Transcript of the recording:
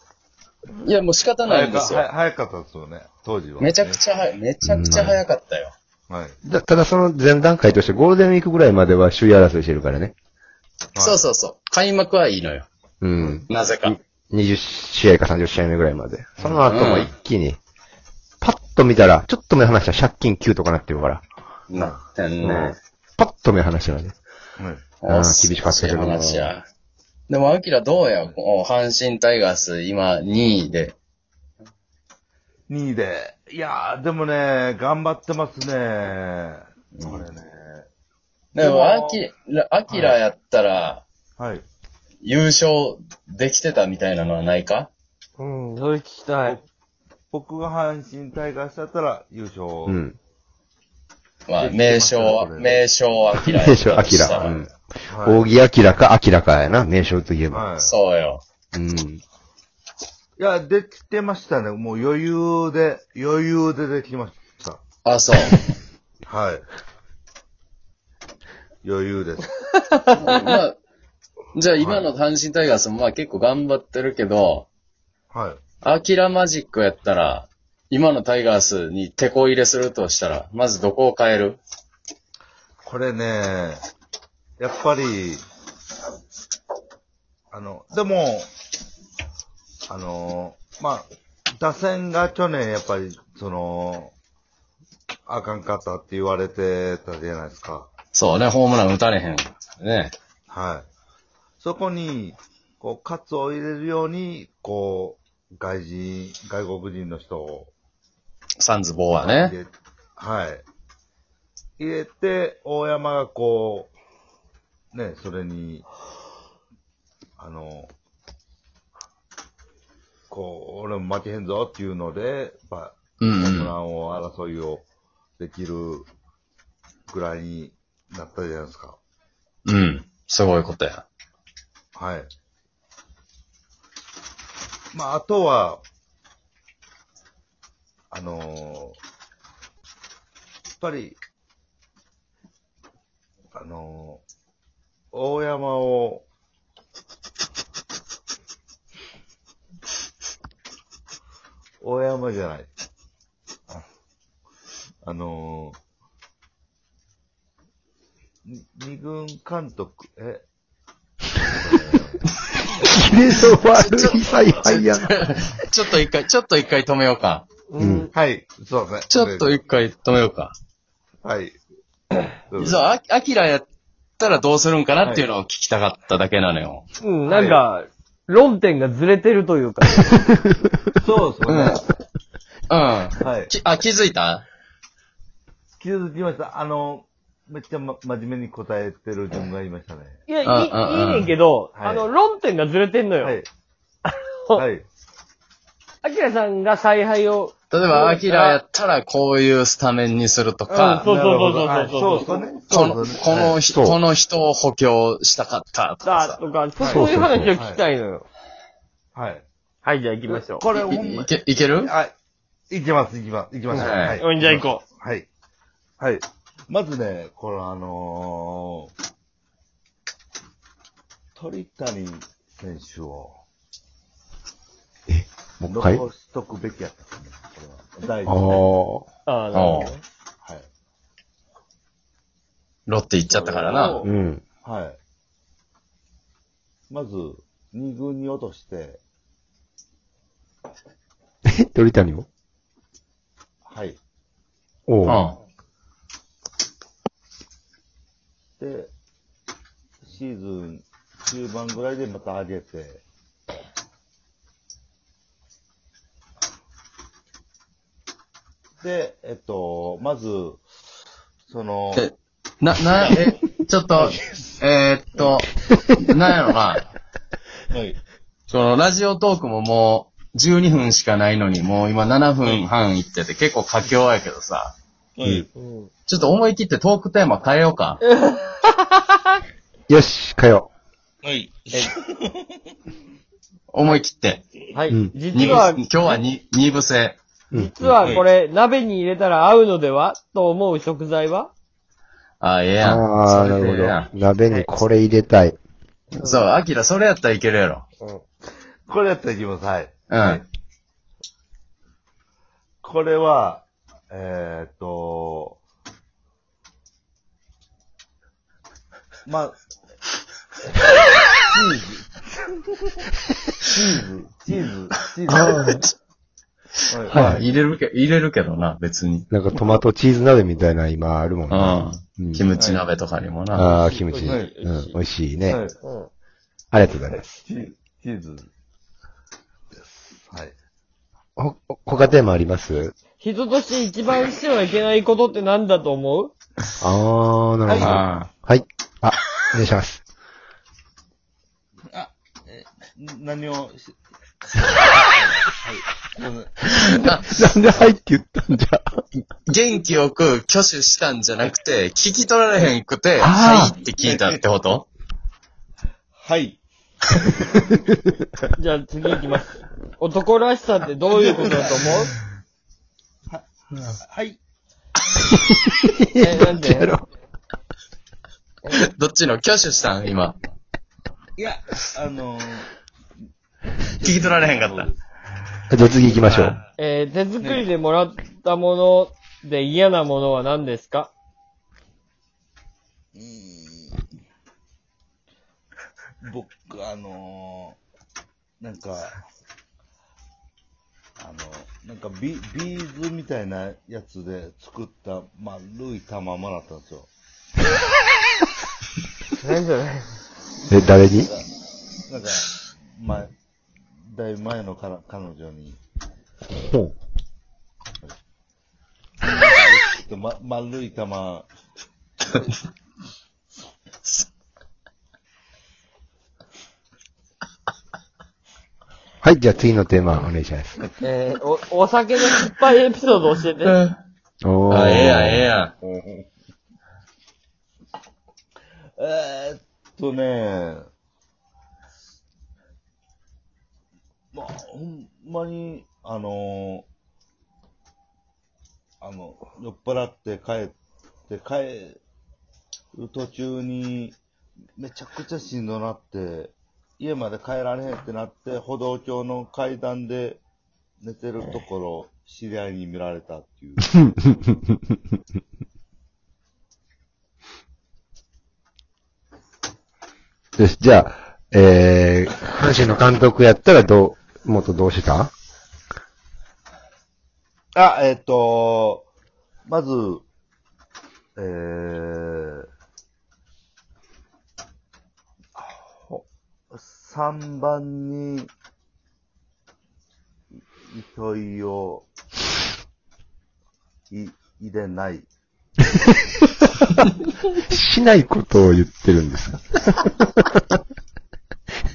いや、もう仕方い。ない早んかではすやよ。早かったですよね。当時は。めちゃくちゃ早い、めちゃくちゃ早かったよ。ゃ。はい。だただその前段階としてゴールデンウィークぐらいまでは首位争いしてるからね。そうそうそう。開幕はいいのよ。うん。なぜか。 20試合か30試合目ぐらいまで。その後もうん一気に、パッと見たら、ちょっと目離したら借金9とかなってるから。なってんうんね。パッと目離したらね。はい。あー厳恐ろしかったけどな話や。でも、アキラどうやもう阪神タイガース、今2位で。 2位で。いやー、でもね、頑張ってますね。これね。でも、アキラ、アキラやったら、はい。優勝できてたみたいなのはないかうん、それ聞きたい。僕が阪神タイガースだったら優勝。うん。まあ、名称は、名称はアキラや名った称、アとキしたら。ラ。うん。はい。大木アキラかアキラかやな、名称といえば。はい。そうよ。うん。いや、できてましたね。もう余裕で、余裕でできました。あ、 そう。はい。余裕です。まあ、じゃあ今の阪神タイガースもまあ結構頑張ってるけど、はい。アキラマジックやったら、今のタイガースに手こ入れするとしたら、まずどこを変えるこれね、やっぱり、あの、でも、あの、まあ、打線が去年やっぱり、その、あかんかったって言われてたじゃないですか。そうね、ホームラン打たれへん。ね。はい。そこに、こう、カツを入れるように、こう、外人、外国人の人をサンズ・ボーはね。入れはい。入れて、大山がこう、ね、それに、あの、こう、俺も負けへんぞっていうので、やっぱ、うんホうームラん。ンを争いをできるぐらいになったじゃないですか。うん。すごいことや。はい。まあ、あとは、あのーやっぱり、あのー大山を、大山じゃない。ああのーに二軍監督、え、切れの悪い采配やな。 ちょっと一回、ちょっと一回止めようか。うん。はい、そうですね。ちょっと一回止めようか。はい。そう、あ、アキラやったらどうするんかなっていうのを聞きたかっただけなのよ。うん、なんか、論点がずれてるというか。そうですよね。うん。はい。きあ、気づいた気づきました。あの、めっちゃ、ま、真面目に答えてる自分がいましたね。いや、いあい、あいいねんけど、はいあの、論点がずれてんのはよ。い。はい。アキラさんが采配を、例えば、アキラやったらこういうスタメンにするとうんか、そうそうそうそうはいそうそうですね。こそうの、ですねこの人、そうこの人を補強したかったとかださ。とか、そはいそういう話を聞きたいのよ。はい。はい、じゃあ行きましょこれ、ほんいまい、け、いけるあ、いきます、いきます、いきます。はいはう。うん、じゃあ行こう。はい。はい。まずね、このあのー、鳥谷選手をもう一回。あ残しとくべきやったですね。これは。大あ事ー。う。ああ、なるほどね。はい。ロッテ行っちゃったからな。うん。はい。まず、二軍に落として、え鳥谷をはい。おう。うんあで、シーズン中盤ぐらいでまた上げて、で、えっと、まず、その、でな、な、え、ちょっと、えーっと、なんやろな。はい。その、ラジオトークももう、12分しかないのに、もう今7分半いってて、結構佳境やけどさ。はい。うん。ちょっと思い切ってトークテーマ変えようか。よし、かよ。はい。思い切って。はいうん。実二部は、今日はに二部制。うん。実はこれ、鍋に入れたら合うのではと思う食材はああ、ええやん。ああ、なそれでええやるほど。鍋にこれ入れたい。ん。そう、アキラ、それやったらいけるやろ。これやっていきます。はい。うん。これは、えー、っと、まあ、チーズ。チーズ、チーズ、チーズ。はい。い。入れるけ、入れるけどな、別に。なんかトマトチーズ鍋みたいな今あるもんうね。ん。うんキムチ鍋とかにもな。ああ、キムチ。はういん、美味しいはねい。うん。ありがとうございます。チーチーズです。はい。ほ、他テーマあります人として一番してはいけないことって何だと思うああ、なるほど。はあい。あ、お願いします。ん何をし、 なんではいって言ったんじ ゃ。ー元気よく挙手したんじゃなくて、聞き取られへんくて、あーはいって聞いたってことはい。じゃあ次行きます。男らしさってどういうことだと思うはい。え、なんでやろどっちの挙手したん今。いや、あのー、聞き取られへんかった。じゃあ次行きましょう。えー手作りでもらったもので嫌なものは何ですか僕、あのー、なんか、あの、なんかビビーズみたいなやつで作った丸い玉もらったんですよ。何じゃないえ、誰になんか、前、だいぶ前のから彼女に、ま、丸い玉、はい、じゃあ次のテーマお願いします。えーお、お酒の失敗エピソード教えて。おーあ、ええやん、ええやん。うんえーっとね、まあ、ほんまに、あのあの、酔っ払って帰って、帰る途中に、めちゃくちゃしんどなって、家まで帰られへんってなって、歩道橋の階段で寝てるところ、知り合いに見られたっていう。よし、じゃあ、えー、阪神の監督やったらどう、元どうしたあ、えっ、と、まず、えー、ほ3番に、糸井を、い、入れない。しないことを言ってるんで すか